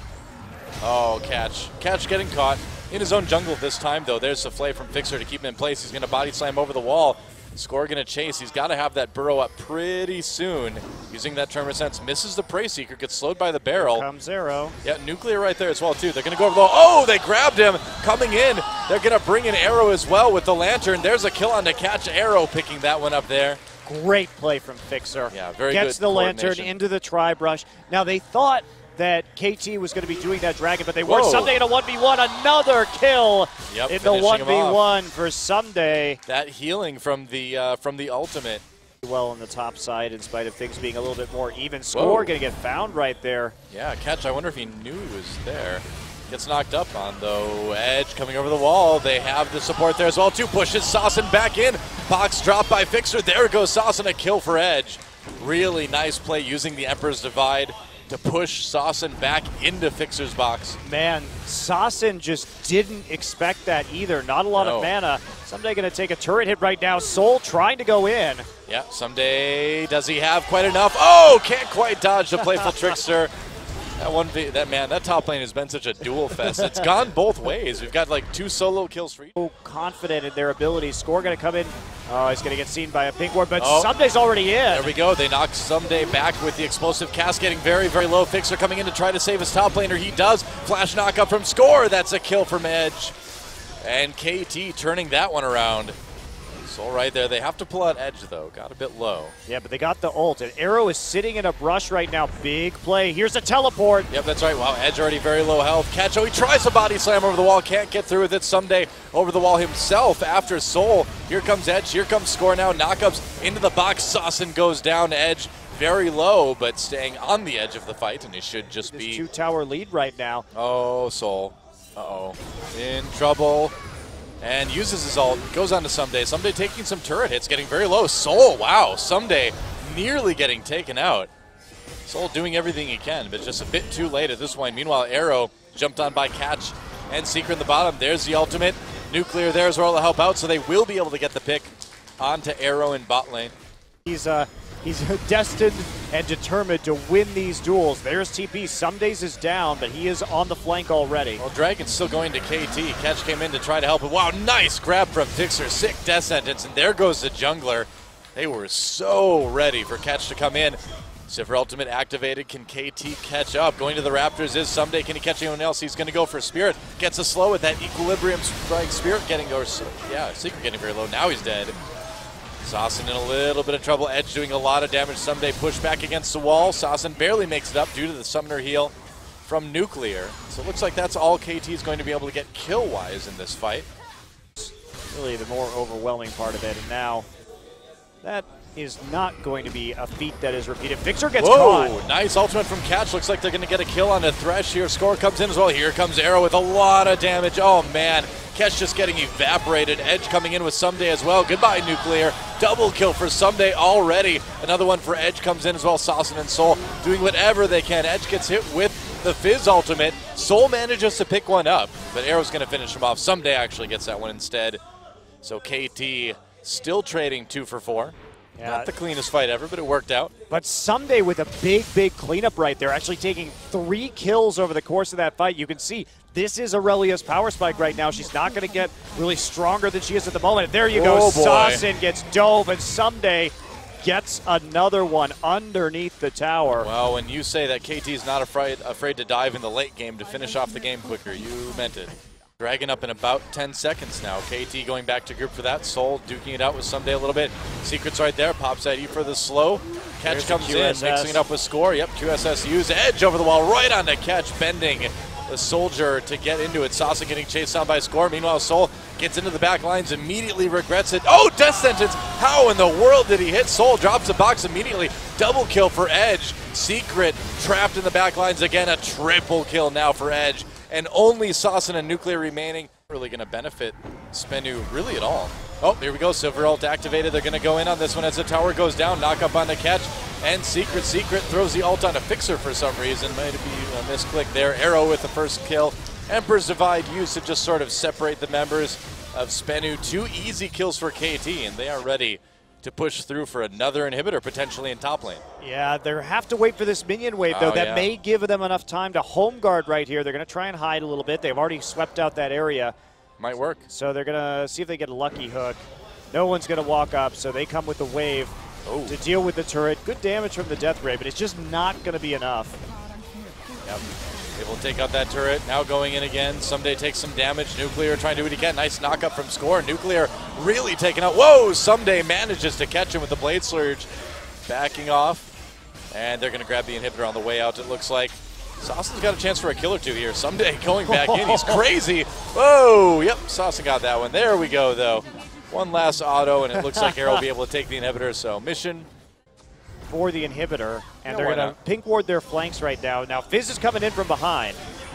Oh, catch. Catch getting caught. In his own jungle this time, though. There's the flay from Fixer to keep him in place. He's going to body slam over the wall. Score going to chase. He's got to have that burrow up pretty soon. Using that Tremor Sense. Misses the Prey Seeker. Gets slowed by the barrel. comes Arrow. Yeah, nuclear right there as well too. They're going to go over the. Oh, they grabbed him coming in. They're going to bring an arrow as well with the lantern. There's a kill on to catch arrow, picking that one up there. Great play from Fixer. Yeah, very Gets good the lantern into the tri brush. Now they thought that KT was going to be doing that dragon, but they weren't. Whoa. Ssumday in a 1v1, another kill Yep, in the 1v1 for Ssumday. That healing from the uh, from the ultimate. Well on the top side, in spite of things being a little bit more even. Score going to get found right there. Yeah, catch. I wonder if he knew he was there. Gets knocked up on though. Edge coming over the wall. They have the support there as well. Two pushes. Saucin back in. Box drop by Fixer. There goes Saucin. A kill for Edge. Really nice play using the Emperor's Divide to push Saucin back into Fixer's box. Man, Saucin just didn't expect that either. Not a lot No. of mana. Ssumday going to take a turret hit right now. Soul trying to go in. Yeah, Ssumday does he have quite enough? Oh, can't quite dodge the playful trickster. That one, that man, that top lane has been such a duel fest. It's gone both ways. We've got like two solo kills for each. So confident in their ability. Score going to come in. Oh, he's going to get seen by a pink ward, but Oh. Ssumday's already in. There we go. They knock Ssumday back with the explosive cast getting very, very low. Fixer coming in to try to save his top laner. He does. Flash knock up from Score. That's a kill from Edge. And KT turning that one around. Soul right there. They have to pull out Edge though. Got a bit low. Yeah, but they got the ult. And Arrow is sitting in a brush right now. Big play. Here's a teleport. Yep, that's right. Wow, Edge already very low health. Catch, oh, he tries a body slam over the wall. Can't get through with it. Ssumday over the wall himself after Soul. Here comes Edge. Here comes Score now. Knockups into the box. Saucin goes down. Edge very low, but staying on the edge of the fight, and he should just This be. two tower lead right now. Oh, Soul. Uh oh. In trouble. And uses his ult. Goes on to Ssumday. Ssumday taking some turret hits, getting very low. Soul, wow. Ssumday nearly getting taken out. Soul doing everything he can, but just a bit too late at this point. Meanwhile, Arrow jumped on by Catch and Secret in the bottom. There's the ultimate. Nuclear there's where to help out, so they will be able to get the pick onto Arrow in bot lane. He's uh he's destined and determined to win these duels. There's TP. Ssumday's is down, but he is on the flank already. Well, Dragon's still going to KT. Catch came in to try to help him. Wow, nice grab from Fixer. Sick death sentence. And there goes the jungler. They were so ready for Catch to come in. Sivir ultimate activated. Can KT catch up? Going to the Raptors is Ssumday. Can he catch anyone else? He's going to go for Spirit. Gets a slow with that equilibrium strike. Spirit getting, or yeah, Secret getting very low. Now he's dead. Saucin in a little bit of trouble. Edge doing a lot of damage. Ssumday push back against the wall. Saucin barely makes it up due to the summoner heal from Nuclear. So it looks like that's all KT is going to be able to get kill-wise in this fight. Really the more overwhelming part of it. And now that is not going to be a feat that is repeated. Fixer gets Whoa, caught. nice ultimate from Catch. Looks like they're going to get a kill on the Thresh here. Score comes in as well. Here comes Arrow with a lot of damage. Oh, man. Catch just getting evaporated. Edge coming in with Ssumday as well. Goodbye, Nuclear. Double kill for Ssumday already. Another one for Edge comes in as well. Saucin and Soul doing whatever they can. Edge gets hit with the Fizz ultimate. Soul manages to pick one up, but Arrow's going to finish him off. Ssumday actually gets that one instead. So KT still trading two for four. Yeah. Not the cleanest fight ever, but it worked out. But Ssumday with a big, big cleanup right there, actually taking three kills over the course of that fight. You can see this is Aurelia's power spike right now. She's not going to get really stronger than she is at the moment. There you go. Oh, gets dove, and Ssumday gets another one underneath the tower. Well, when you say that KT is not afraid afraid to dive in the late game to finish off the game quicker, you meant it. Dragon up in about 10 seconds now. KT going back to group for that. Soul duking it out with Ssumday a little bit. Secrets right there. Pops at you for the slow. Catch There's comes in, mixing it up with score. Yep, QSS use edge over the wall, right on the catch, bending soldier to get into it. Sasa getting chased down by score. Meanwhile, Soul gets into the back lines, immediately regrets it. Oh, death sentence! How in the world did he hit Soul? Drops the box immediately. Double kill for Edge. Secret trapped in the back lines again. A triple kill now for Edge. And only Sasa and Nuclear remaining. Really going to benefit SBENU really at all. Oh, here we go. Sivir ult activated. They're going to go in on this one as the tower goes down. Knock up on the catch. And Secret Secret throws the ult on a fixer for some reason. Might be a misclick there. Arrow with the first kill. Emperor's Divide used to just sort of separate the members of SBENU. Two easy kills for KT, and they are ready to push through for another inhibitor potentially in top lane. Yeah, they have to wait for this minion wave, though. Oh, that yeah. may give them enough time to home guard right here. They're going to try and hide a little bit. They've already swept out that area, Might work. so they're going to see if they get a lucky hook. No one's going to walk up, so they come with the wave Oh. to deal with the turret. Good damage from the death ray, but it's just not going to be enough. Yep. Able to take out that turret. Now going in again. Ssumday takes some damage. Nuclear trying to do it again. Nice knock up from score. Nuclear really taking out. Whoa! Ssumday manages to catch him with the blade surge. Backing off. And they're going to grab the inhibitor on the way out, it looks like. Saucin's got a chance for a kill or two here. Ssumday going back in. He's crazy. Whoa! Yep, Saucin got that one. There we go, though. One last auto, and it looks like Arrow will be able to take the inhibitor. So mission For the inhibitor, and Yeah, they're going to pink ward their flanks right now. Now, Fizz is coming in from behind.